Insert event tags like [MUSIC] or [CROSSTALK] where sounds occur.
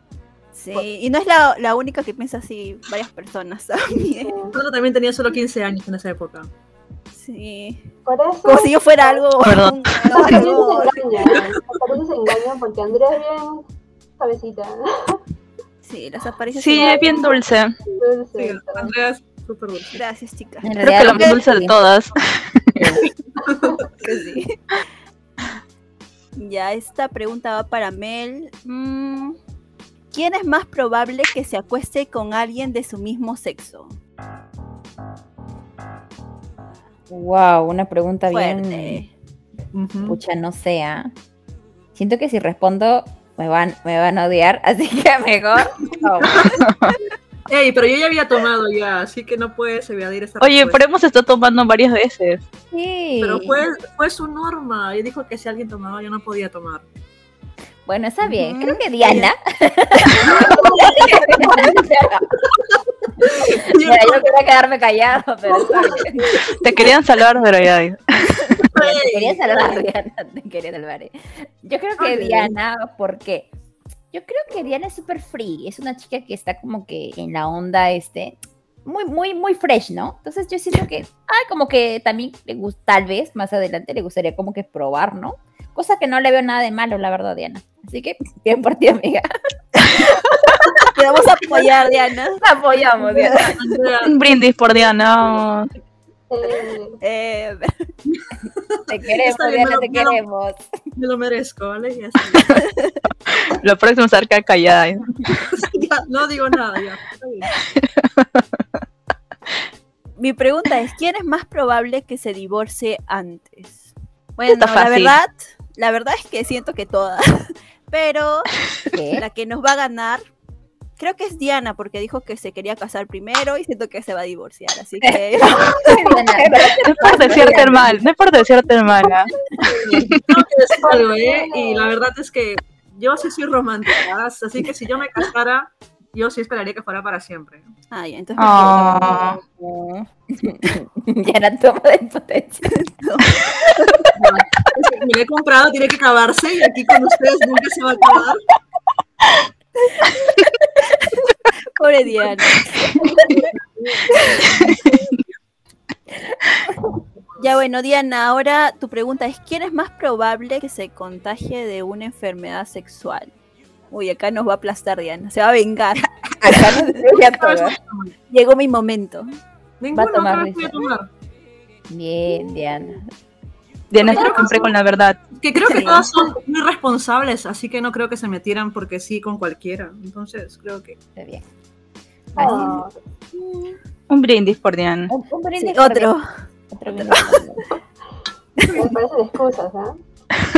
Sí. Y no es la, la única que piensa así, varias personas [LAUGHS] también. Sandra también tenía solo 15 años en esa época. Sí. Por eso. Como si yo fuera algo. [LAUGHS] Perdón. Los se engañan. Los apariencias se engañan porque Andrea es bien suavecita, [LAUGHS] Sí, las apariencias. Sí, es bien dulce. Sí, dulce. Andrea es súper dulce. Gracias, chicas. en Creo que la realidad, más dulce de todas. [LAUGHS] que sí. [LAUGHS] Ya, esta pregunta va para Mel. Mm, ¿Quién es más probable que se acueste con alguien de su mismo sexo? Wow, una pregunta bien. Fuerte. Ujú. Pucha, no sea. Siento que si respondo me van, me van a odiar, [LAUGHS] así que mejor. no. Ey, pero yo ya había tomado ya, así que no puedes evadir esa Oye, pero respuesta. hemos estado tomando varias veces. Sí. Pero fue, fue su norma. Ella dijo que si alguien tomaba, yo no podía tomar. Bueno, está bien. Ujú. Creo que Diana. [LAUGHS] Mira, yo quería quedarme callado, pero está bien. Te querían salvar, pero ya. Te quería salvar, [LAUGHS] Diana. Te quería salvar. eh. Yo creo que Ok. Diana, ¿por qué? Yo creo que Diana es súper free. Es una chica que está como que en la onda, este, muy, muy, muy fresh, ¿no? Entonces yo siento que, ah, como que también le gusta, tal vez más adelante le gustaría como que probar, ¿no? Cosa que no le veo nada de malo, la verdad, Diana. Así que, [LAUGHS] bien por ti, amiga. Te vamos a apoyar, [LAUGHS] Diana. Apoyamos, Diana. Andrea, Un brindis por Diana. Eh, Eh, [LAUGHS] Te queremos, Está bien, Diana, no lo- te no lo- queremos. me lo merezco, ¿vale? Ya está. Lo próximo se arca callada. ¿eh? Ya, no digo nada, ya. Está bien. mi pregunta es, ¿quién es más probable que se divorcie antes? Bueno, Está la fácil. verdad, la verdad es que siento que todas, [LAUGHS] pero ¿Qué? la que nos va a ganar creo que es Diana porque dijo que se quería casar primero y siento que se va a divorciar, así [LAUGHS] que [LAUGHS] [LAUGHS] No es por decirte el mal, no es por decirte el mal. ¿ah? Tengo que decir algo, ¿eh? Y la verdad es que yo sí soy romántica, así que si yo me casara, yo sí esperaría que fuera para siempre. Ah, ya, entonces me equivoqué. Ah. Diana toma de potencia. Me lo he comprado, tiene que acabarse y aquí con ustedes nunca se va a acabar. Pobre Diana. ya bueno, Diana, ahora tu pregunta es, ¿quién es más probable que se contagie de una enfermedad sexual? Uy, acá nos va a aplastar Diana, se va a [LAUGHS] vengar. Acá nos [LAUGHS] destruye a todos. Llegó mi momento. Ninguna Va a tomar otra vez voy a risa. tomar. Bien, Diana. Diana se lo compré con la verdad. Que creo que Sí. todas son muy responsables, así que no creo que se metieran porque sí con cualquiera. Entonces, creo que. Está bien. ah, Un brindis por Diana. Un, un brindis Sí, por otro. Diana. Otro brindis por Diana. me parecen excusas, ¿ah?